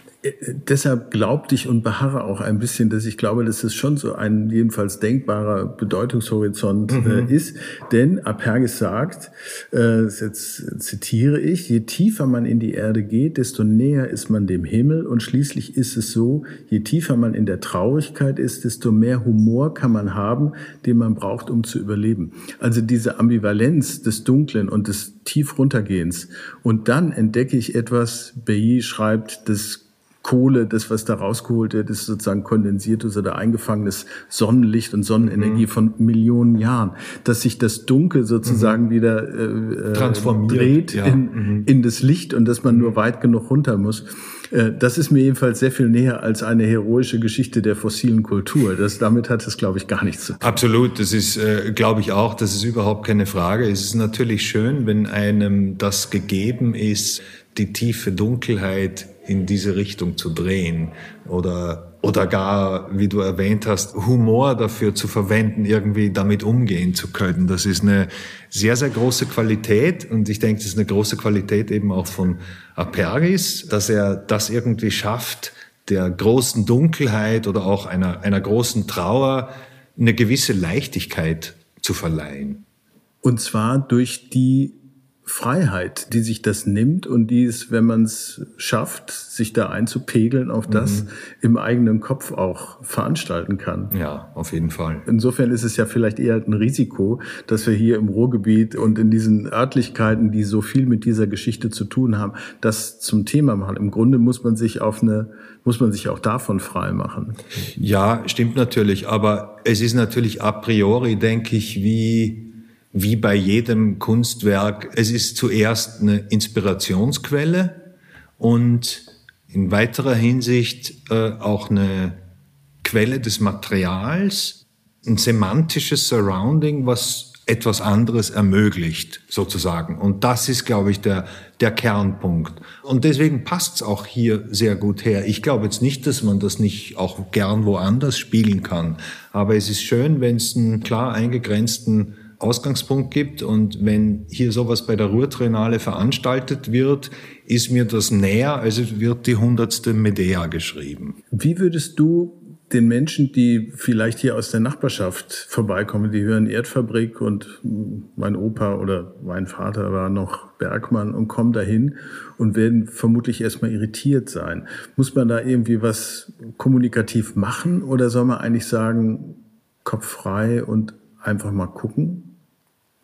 Äh, deshalb glaubte ich und beharre auch ein bisschen, dass ich glaube, dass es schon so ein jedenfalls denkbarer Bedeutungshorizont äh, mhm. äh, ist. Denn Apergis sagt, äh, jetzt zitiere ich, je tiefer man in die Erde geht, desto näher ist man dem Himmel und schließlich ist es so, je tiefer man in der Traurigkeit ist, desto mehr Humor kann man haben, den man braucht, um zu überleben. Also diese Ambivalenz des Dunklen und des tief runtergehens. Und dann entdecke ich etwas, Bailly schreibt, das Kohle, das, was da rausgeholt wird, ist sozusagen kondensiertes oder eingefangenes Sonnenlicht und Sonnenenergie mhm. von Millionen Jahren, dass sich das Dunkel sozusagen mhm. wieder äh, äh Transformiert, dreht ja. in, mhm. in das Licht und dass man nur weit genug runter muss. Äh, das ist mir jedenfalls sehr viel näher als eine heroische Geschichte der fossilen Kultur. Das, damit hat es, glaube ich, gar nichts zu tun. Absolut, das ist, äh, glaube ich auch, das ist überhaupt keine Frage. Es ist natürlich schön, wenn einem das gegeben ist, die tiefe Dunkelheit in diese Richtung zu drehen oder oder gar, wie du erwähnt hast, Humor dafür zu verwenden, irgendwie damit umgehen zu können. Das ist eine sehr, sehr große Qualität und ich denke, das ist eine große Qualität eben auch von Apergis, dass er das irgendwie schafft, der großen Dunkelheit oder auch einer, einer großen Trauer eine gewisse Leichtigkeit zu verleihen. Und zwar durch die Freiheit, die sich das nimmt und die es, wenn man es schafft, sich da einzupegeln, auf das mhm. im eigenen Kopf auch veranstalten kann. Ja, auf jeden Fall. Insofern ist es ja vielleicht eher ein Risiko, dass wir hier im Ruhrgebiet und in diesen Örtlichkeiten, die so viel mit dieser Geschichte zu tun haben, das zum Thema machen. Im Grunde muss man sich auf eine, muss man sich auch davon frei machen. Ja, stimmt natürlich. Aber es ist natürlich a priori, denke ich, wie wie bei jedem Kunstwerk, es ist zuerst eine Inspirationsquelle und in weiterer Hinsicht äh, auch eine Quelle des Materials, ein semantisches Surrounding, was etwas anderes ermöglicht, sozusagen. Und das ist, glaube ich, der, der Kernpunkt. Und deswegen passt es auch hier sehr gut her. Ich glaube jetzt nicht, dass man das nicht auch gern woanders spielen kann. Aber es ist schön, wenn es einen klar eingegrenzten Ausgangspunkt gibt. Und wenn hier sowas bei der Ruhrtriennale veranstaltet wird, ist mir das näher, als wird die hundertste Medea geschrieben. Wie würdest du den Menschen, die vielleicht hier aus der Nachbarschaft vorbeikommen, die hören Erdfabrik und mein Opa oder mein Vater war noch Bergmann und kommen dahin und werden vermutlich erstmal irritiert sein. Muss man da irgendwie was kommunikativ machen oder soll man eigentlich sagen, Kopf frei und einfach mal gucken?